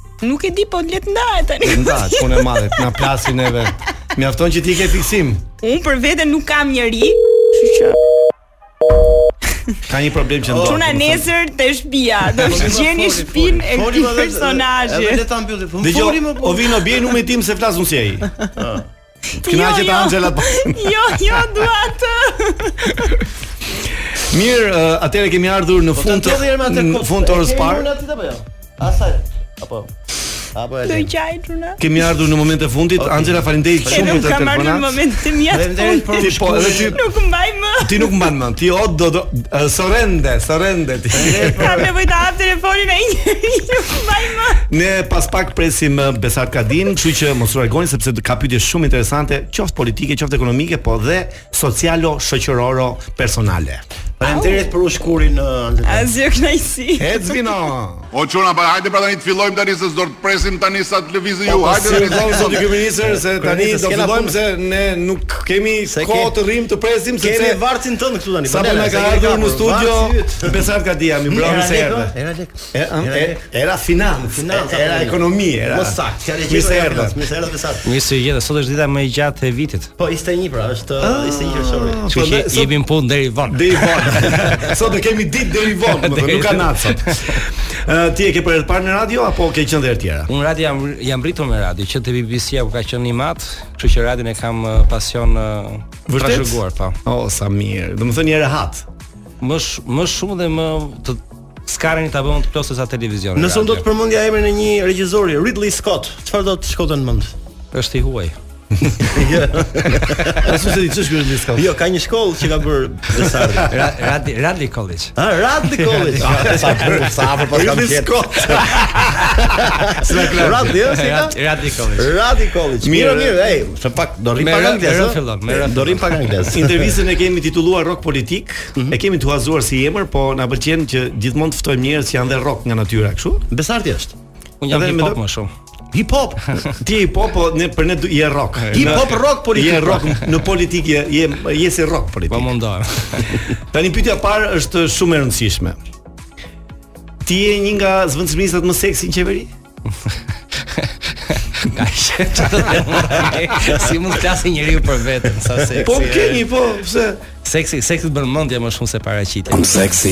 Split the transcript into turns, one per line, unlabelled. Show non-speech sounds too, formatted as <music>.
Nuk e di po le të ndahet tani.
Nda,
<laughs>
punë e madhe, na plasin neve. Mjafton që ti ke fiksim.
Unë për veten nuk kam njerëj, kështu që
Ka një problem që ndodh.
Çuna nesër te
<laughs>
shtëpia, do të gjeni shtëpinë e këtij personazhi.
Edhe le ta mbyllim. Po
Dëgjoj,
foli më po.
Ovino bie numrin tim se flas unë si ai.
Jo,
Kënaqet
jo.
Angela.
<laughs> Jo, jo, dua atë.
<laughs> Mirë, ë, atëherë kemi ardhur në
Po,
fund të në fund të orës parë.
jo? Asaj. Apo. Apo
Do
e.
qaj çuna.
Kemi ardhur në momentin e fundit. Angela, faleminderit
Edhe
shumë
unë
për
kam marrë në
telefonat.
momentin mjaft.
Faleminderit për
Ti po, edhe ty
Nuk mbaj më.
ti nuk mban mend. Ti o do do ë, sorrende, sorrende ti.
Kam nevojë ta hap telefonin e një njeri, nuk mbaj
<laughs>
më.
Ne pas pak presim ë, Besart Kadin, kështu që mos u largoni sepse ka pyetje shumë interesante, qoftë politike, qoftë ekonomike, po dhe socialo-shoqëroro personale.
Faleminderit për ushkurin
uh,
uh, Anxela.
Asgjë kënaqësi.
Ecvino. <laughs>
O çuna, pa hajde pra tani të fillojmë tani se s'do të presim tani sa të lëvizë
Po,
ju. Hajde
Si
tani.
vëllai zoti kryeministër se tani
Kryeministër,
do
s'kena
fillojmë
punë.
se ne nuk kemi
Se ke-
kohë të rrim të presim
Kemi
sepse
varcin tënd këtu tani.
Sa po
Valera,
na
se
ka
kemi
ardhur në
kapur.
studio
Varci yt.
Besart Kadia, mi mbrëmë se
lek,
erdhe.
ë? Era lek.
E, ëm,
Era
e-
lek.
Era financë,
Financë,
e- era
apo jo?
ekonomi, era.
Mos sakt, fjalë e
Mi se
gjetur nga
erdhe.
Francë, Mi se erdhe besat.
Mirë se jeta, sot është dita më e gjatë e vitit.
Po 21 pra, është 21 qershori.
Kështu që
Po, dhe- sot-
jemi në punë deri vonë.
Deri vonë. <laughs> Sot do kemi ditë deri vonë, më thënë,
Deri
nuk ka
vonë.
natë
<laughs>
sot. Ë, Ti e ke për herë të parë në radio apo ke qenë dhe herë tjera?
Unë radio jam jam rritur me radio, që te BBC apo ka qenë i mat, kështu që radion e kam ë, pasion ë,
Vërtet?
trashëguar, po.
O, sa mirë. Do më thënë një rehat.
Më sh, më shumë dhe më të skarën i ta bëmë të plosë sa televizion.
Nëse unë do të përmendja emrin e një regjizori, Ridley Scott, çfarë do të shkote në mend?
është i huaj.
Asu se di ç'është ky diska.
<laughs>
Jo, ka një shkollë që ka bërë <laughs> Besardi.
Ra- Radi Radley College.
Ah, Radley College. Ah, <laughs> sa afër, sa afër pas kam qenë. <laughs> Sa klar. Radley, ëh, si ka?
<laughs> Rad- Radley College.
Radley College.
jo,
Mirë,
Mirë,
mirë, ej, se pak do rrim
Me
pak
rë-
anglisht.
me rë
ëh?
fillon, Mhm. me rë
Do rrim pak
<laughs>
anglisht.
Intervistën e kemi titulluar Rock Politik, e kemi tuazuar si emër, po na pëlqen që gjithmonë të ftojmë njerëz që janë dhe rock nga natyra, kështu?
Besardi është.
Unë jam
Edhe me
hip hop
do-
më shumë.
Hip hop. <laughs>
Ti je hip hop, po ne për ne du- je rock.
Hip hop rock politik.
Je rock <laughs> në politikë, je je, je si rock
Po
politik.
mundohem.
<laughs> Tani pyetja e parë është shumë e rëndësishme. Ti je një nga zëvendësministrat më seksi në qeveri?
<laughs> Ka shëtë Si mund të klasë njeriu për veten Sa seksi
Po
e-
keni, po, pse?
Seksi, seksi të bën mendje më shumë se paraqitje
Po,